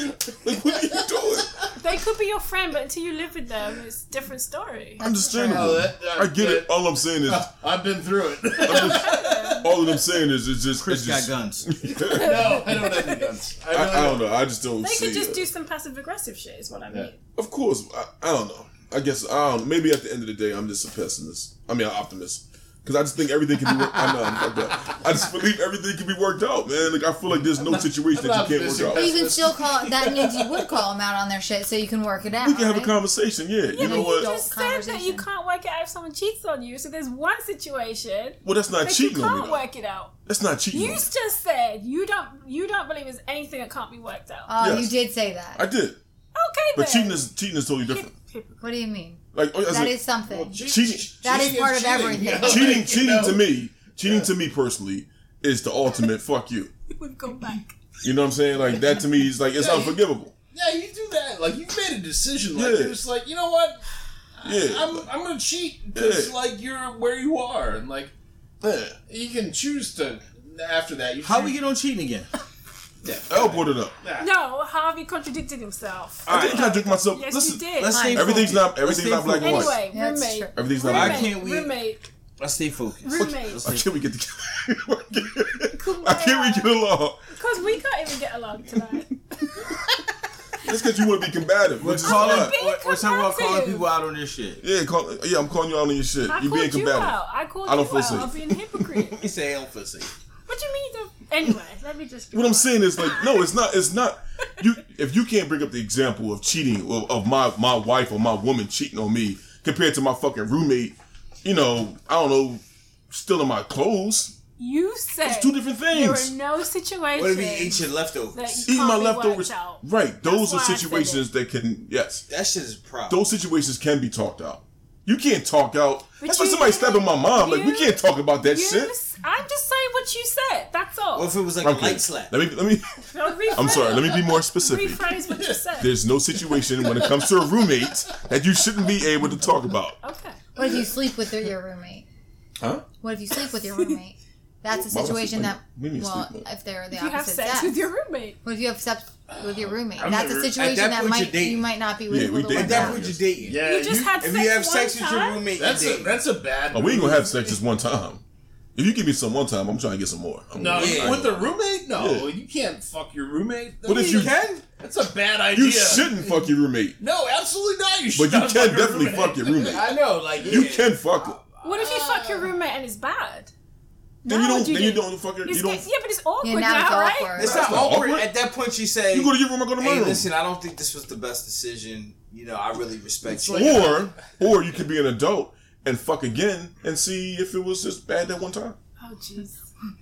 like, what are you doing? They could be your friend, but until you live with them, it's a different story. Understandable. Oh, that- that- I get it. All I'm saying is, I've been through it. all that I'm saying is, it's just. Chris It's got guns. just no, I don't have any guns. I, I, really I don't know. I just don't They see uh, could just it. do some passive aggressive shit, is what I mean. Of course, I, I don't know. I guess I don't. Maybe at the end of the day, I'm just a pessimist. I mean, an optimist. Because I just think everything can be. Worked, I know. I'm fucked up. I just believe everything can be worked out, man. Like I feel like there's no situation I'm that not you can't work missing out. But We you can still call. That means you would call them out on their shit, so you can work it out. can have a right? conversation. Yeah, you know but what? you don't- Just said that you Conversation. can't work it out if someone cheats on you. So there's one situation Well, that's not that you cheating on me. can't though. work it out. That's not cheating. You on me. just said you don't you don't believe there's anything that can't be worked out. Oh, Yes. you did say that. I did, okay, then. but cheating is cheating is totally different. what do you mean? Like oh, That is something. cheating. That is part of everything. Cheating, cheating to me, cheating to me personally is the ultimate. fuck you. We've gone back. You know what I'm saying? Like that to me is like it's Yeah, you- unforgivable. Yeah, you do that. Like you made a decision. Like Yeah. you're just like, you know what? Yeah, I'm I'm gonna cheat because Yeah. like you're where you are, and like yeah. you can choose to. After that, you How choose- we get on cheating again? I'll put it up. No, Harvey contradicted himself. I didn't contradict myself. yes, Listen, you did. Let's stay focused. Everything's not- Let's everything's stay not black and focused. anyway, Yeah, it's roommate, true. Everything's not. roommate, I can't. can't we- roommate, Let's stay focused. roommate. I can't we get the. I Kumbaya. can't we get along? Because we can't even get along tonight. That's because you want to be combative. Which We're is calling. fine. being We're, we're talking about calling combative. people out on their shit. Yeah, call, yeah, I'm calling you out on your shit. I You're being called you combative. out. I called I don't you feel out. safe. I'm being a hypocrite. He say hell pussy. what do you mean? Though? Anyway, let me just. What I'm saying is like, no, it's not. It's not. You if you can't bring up the example of cheating of, of my my wife or my woman cheating on me compared to my fucking roommate, you know, I don't know, stealing my clothes. You said It's two different there are things. no situations. What if he ate your leftovers? that you Eating can't my be worked leftovers. out. Right. Those why I are said situations that can yes. That shit is a problem. those situations can be talked out. You can't talk out. That's why you- somebody stabbing my mom. like we you- can't talk about that You shit. s- I'm just saying what you said. That's all. What if it was like Okay. a light slap? Let me let me. Don't rephrase- I'm sorry. Let me be more specific. rephrase what you said. There's no situation when it comes to a roommate that you shouldn't be able to talk about. okay. What if you sleep with your roommate? Huh? What if you sleep with your roommate? That's a Why would I situation sleep that. with- what do you mean Well, sleep with? if they're the You have opposite sex sex. with your roommate. What if you have sex with your roommate? That's never- a at situation that, that point, you're might you dating. might not be Yeah, able we to dating. work At that out. point, you're dating. Yeah, You just If had sex you have one sex with your time? roommate, you're That's a dating. that's a bad. Oh, we ain't gonna have sex just one time. If you give me some one time, I'm trying to get some more. I'm No, gonna- Yeah. with the roommate, no, you can't fuck your roommate. What if you can? That's a bad idea. You shouldn't fuck your roommate, No, absolutely not. You but should. you not can your definitely roommate. fuck your roommate. I know, like You yeah. can fuck her. What if you fuck your roommate and it's bad? Then you Now don't. what you then you do? don't fucking. It's You get- don't. yeah, but it's awkward Yeah, now now, it's right? awkward. It's not That's not awkward. awkward. At that point, you say, You go to your room. I go to my "Hey, room. listen, I don't think this was the best decision. You know, I really respect you." Or or you could be an adult and fuck again and see if it was just bad that one time. Oh, jeez.